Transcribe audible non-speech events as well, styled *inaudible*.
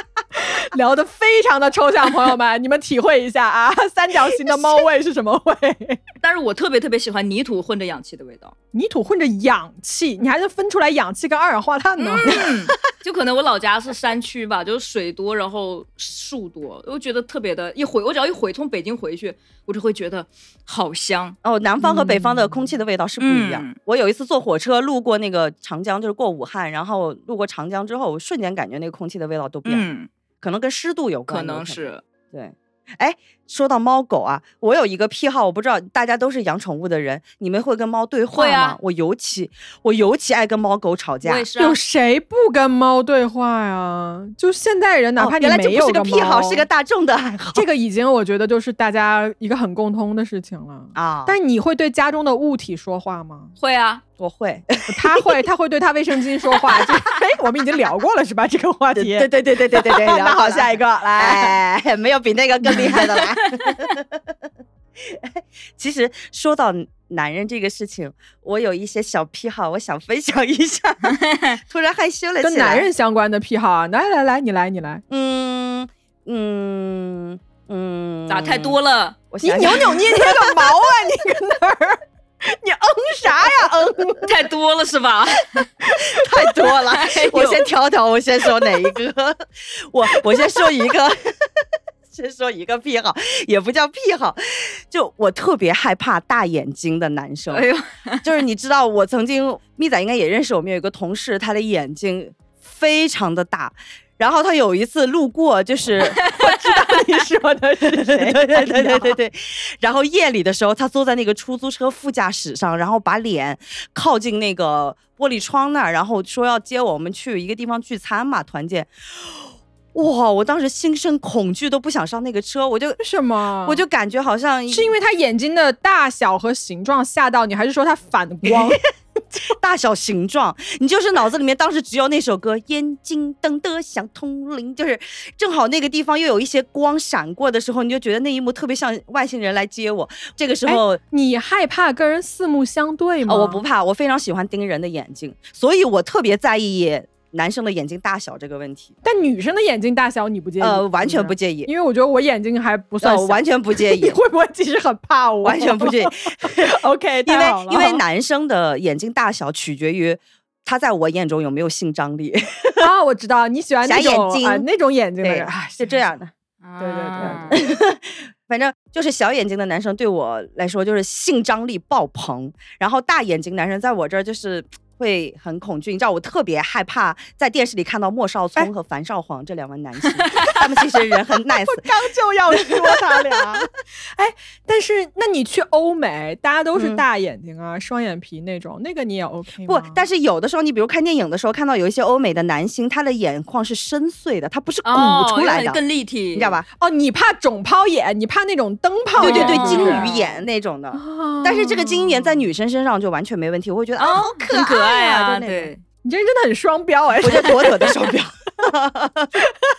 聊得非常的抽象，朋友们，你 *laughs* 们体会一下啊，三角形的猫味是什么味？ *laughs* 但是我特别特别喜欢泥土混着氧气的味道。泥土混着氧气，你还能分出来氧气跟二氧化碳呢？嗯， *laughs* 就可能我老家是山区吧，就是水多，然后树多，我觉得特别的。一回我只要一回从北京回去，我就会觉得好香。哦，南方和北方的空气的味道是不一样。嗯我有一次坐火车路过那个长江，就是过武汉，然后路过长江之后，我瞬间感觉那个空气的味道都变了，嗯，可能跟湿度有关，可有能是对。哎，说到猫狗啊，我有一个癖好，我不知道大家都是养宠物的人，你们会跟猫对话会吗？啊我尤其我尤其爱跟猫狗吵架我也。是、啊有。谁不跟猫对话呀？就现代人，哪哦怕你原来这没不有是个个癖好，猫是个大众的爱好这个已经我觉得就是大家一个很共通的事情了。 *laughs* 啊。但你会对家中的物体说话吗？会啊，我 *laughs* 会，他会，他会对他卫生巾说 *laughs* 话。这哎，我们已经聊过了是吧？这个话题。对对对对对对 *laughs* 对，那然后好，下一个来。哎，没有比那个更厉害的了。 *laughs* 其实说到男人这个事情，我有一些小癖好，我想分享一 *laughs* 下，突然害羞了起来。跟男人，相关的癖好啊，来来来，你来你来，嗯嗯嗯，咋太？多了？我你想扭想，扭捏捏个毛啊！你搁那儿，你啊嗯啥呀？嗯，太多了是 *laughs* 吧？ *laughs* 太多了哎呦，我先挑挑，我先说哪一个？我我先说一个， *laughs* 先说一个癖好，也不叫癖好，就我特别害怕大眼睛的男生。哎呦，就是你知道，我曾经咪仔应该也认识，我们有一个同事，他的眼睛非常的大。然后他有一次路过，就是你说的是谁？ *laughs* 对对对对哎对对。然后夜里的时候，他坐在那个出租车副驾驶上，然后把脸靠近那个玻璃窗那儿，然后说要接我们去一个地方聚餐嘛，团建。哇！我当时心生恐惧，都不想上那个车，我就为什么？我就感觉好像是因为他眼睛的大小和形状吓到你，还是说他反 *laughs* 光？大小形状，你就是脑子里面当时只有那首歌《眼睛瞪得像铜铃》，就是正好那个地方又有一些光闪过的时候，你就觉得那一幕特别像外星人来接我。这个时候。你害怕跟人四目相对吗？哦，我不怕，我非常喜欢盯人的眼睛，所以我特别在意男生的眼睛大小这个问题。但女生的眼睛大小你不介意？呃，完全不介介意，因为我觉得我眼睛还不算呃小，完全不介你 *laughs* 意，会不会其实很怕我？完全不 *laughs* 介意。 OK， *laughs* 因为太好了 *laughs* 因为男生的眼睛大小取决于他在我眼中有没有性张力，啊，我知道你喜欢那种小眼睛啊那种眼睛的对人，哎，是这样的。对对啊对反正就是小眼睛的男生对我来说就是性张力爆棚，然后大眼睛男生在我这儿就是会很恐惧。你知道，我特别害怕在电视里看到莫少哎聪和樊少皇这两位男星， *laughs* 他们其实 *laughs* 人很 nice，刚就要说他 *laughs* 俩。哎，但是那你去欧美，大家都是嗯大眼睛啊、双眼皮那种，那个你也 OK 不吗，但是有的时候，你比如看电影的时候，看到有一些欧美的男星，他的眼眶是深邃的，他不是鼓哦，出来的，更立体，你知道？吧？哦，你怕肿泡眼，你怕那种灯泡对眼，哦对对哦，金是不鱼是眼那种的。但是这个金鱼眼在女生身上就完全没问题，我会觉得啊， *laughs* 哦好，可很可爱啊，啊，就那种，对，你这人真的很双标哎。我就朵朵的手表。